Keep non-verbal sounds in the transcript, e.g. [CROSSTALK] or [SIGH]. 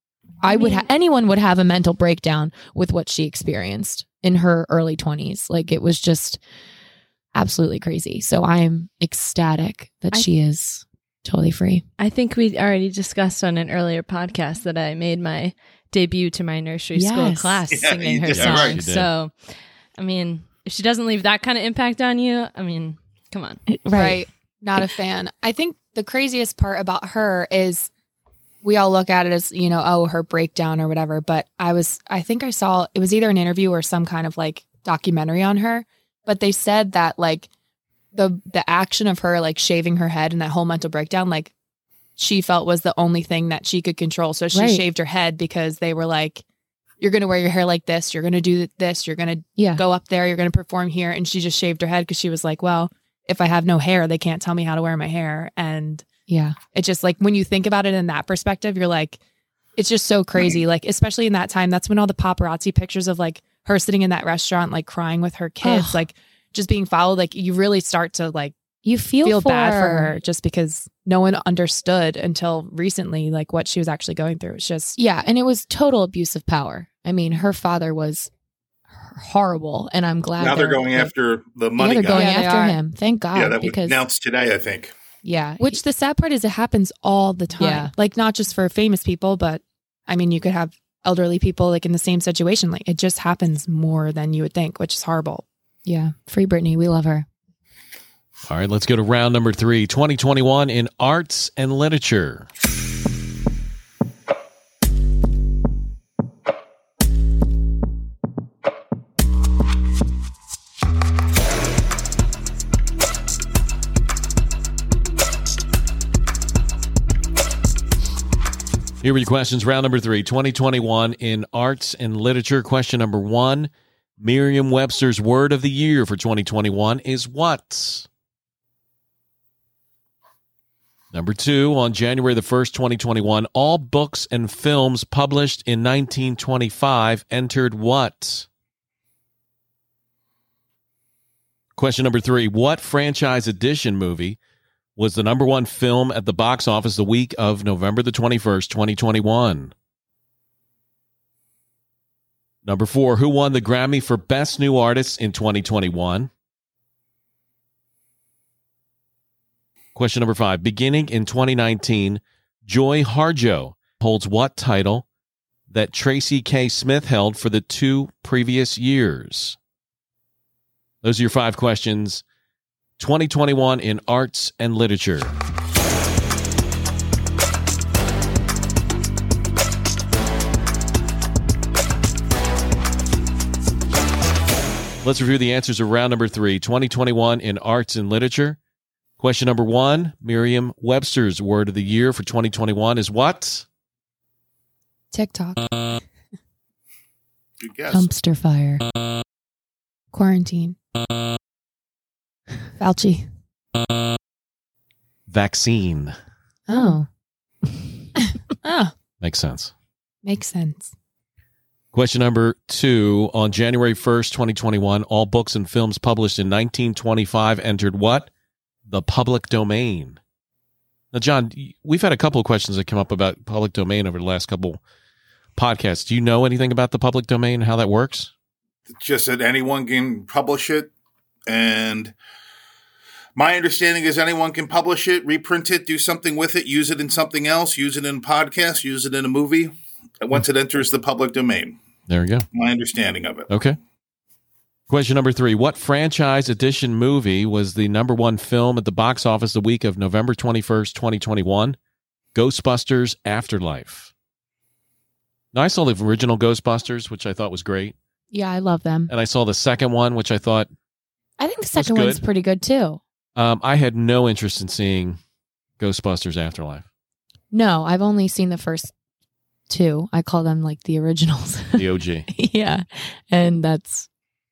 I, would ha- anyone would have a mental breakdown with what she experienced in her early 20s. Like it was just absolutely crazy. So I am ecstatic that I- she is totally free. I think we already discussed on an earlier podcast that I made my debut to my nursery school Yes. class Yeah, singing you her did. Yeah, song. right, you did. so, I mean, if she doesn't leave that kind of impact on you, I mean, come on. right. Not a fan. I think the craziest part about her is we all look at it as, you know, oh, her breakdown or whatever. But I was, I think I saw it was either an interview or some kind of like documentary on her. But they said that like the the action of her like shaving her head and that whole mental breakdown, like she felt was the only thing that she could control. So she Right. shaved her head because they were like, "You're gonna wear your hair like this. You're gonna do this. You're gonna Yeah. go up there. You're going to perform here. And she just shaved her head because she was like, well, if I have no hair, they can't tell me how to wear my hair. And Yeah. it's just like when you think about it in that perspective, you're like, it's just so crazy. Like, especially in that time, that's when all the paparazzi pictures of like her sitting in that restaurant, like crying with her kids, Ugh. like just being followed. Like, you really start to like You feel, feel, bad for her just because no one understood until recently, like what she was actually going through. It's just, Yeah, and it was total abuse of power. I mean, her father was h- horrible, and I'm glad now they're they're going after the yeah, money they're guy. going Yeah, they after are. him. Thank God, yeah, that was because announced today, I think. yeah, which the sad part is it happens all the time. Yeah. Like not just for famous people, but I mean you could have elderly people like in the same situation. Like it just happens more than you would think, which is horrible. he- yeah, free Britney, we love her. All right, let's go to round number three 2021 in arts and literature. Here were your questions. Round number three 2021 in arts and literature. Question number one Merriam Webster's word of the year for 2021 is what? Number two, on January the 1st, 2021, all books and films published in 1925 entered what? Question number three What franchise edition movie was the number one film at the box office the week of November the 21st, 2021? Number four, who won the Grammy for Best New Artist in 2021? Question number five, beginning in 2019, Joy Harjo holds what title that Tracy K. Smith held for the two previous years? Those are your five questions. 2021 in arts and literature. Let's review the answers of round number three 2021 in arts and literature. Question number one Merriam Webster's word of the year for 2021 is what? TikTok, Good guess. Dumpster fire. quarantine. Fauci. Vaccine. Oh, Oh, Makes sense. makes sense. Question number two On January 1st, 2021, all books and films published in 1925 entered what? The public domain. Now, John, y- we've had a couple of questions that come up about public domain over the last couple podcasts. Do you know anything about the public domain, how that works? just that anyone can publish it and my understanding is anyone can publish it reprint it do something with it use it in something else use it in a podcast use it in a movie and once it enters the public domain There we go. my understanding of it Okay. Question number three What franchise edition movie was the number one film at the box office the week of November 21st, 2021? Ghostbusters Afterlife. Now, I saw the original Ghostbusters, which I thought was great. yeah, I love them. And I saw the second one, which I thought I think the second good. one's pretty good too. um, I had no interest in seeing Ghostbusters Afterlife. No, I've only seen the first two. I call them like the originals. [LAUGHS] The OG. yeah. And that's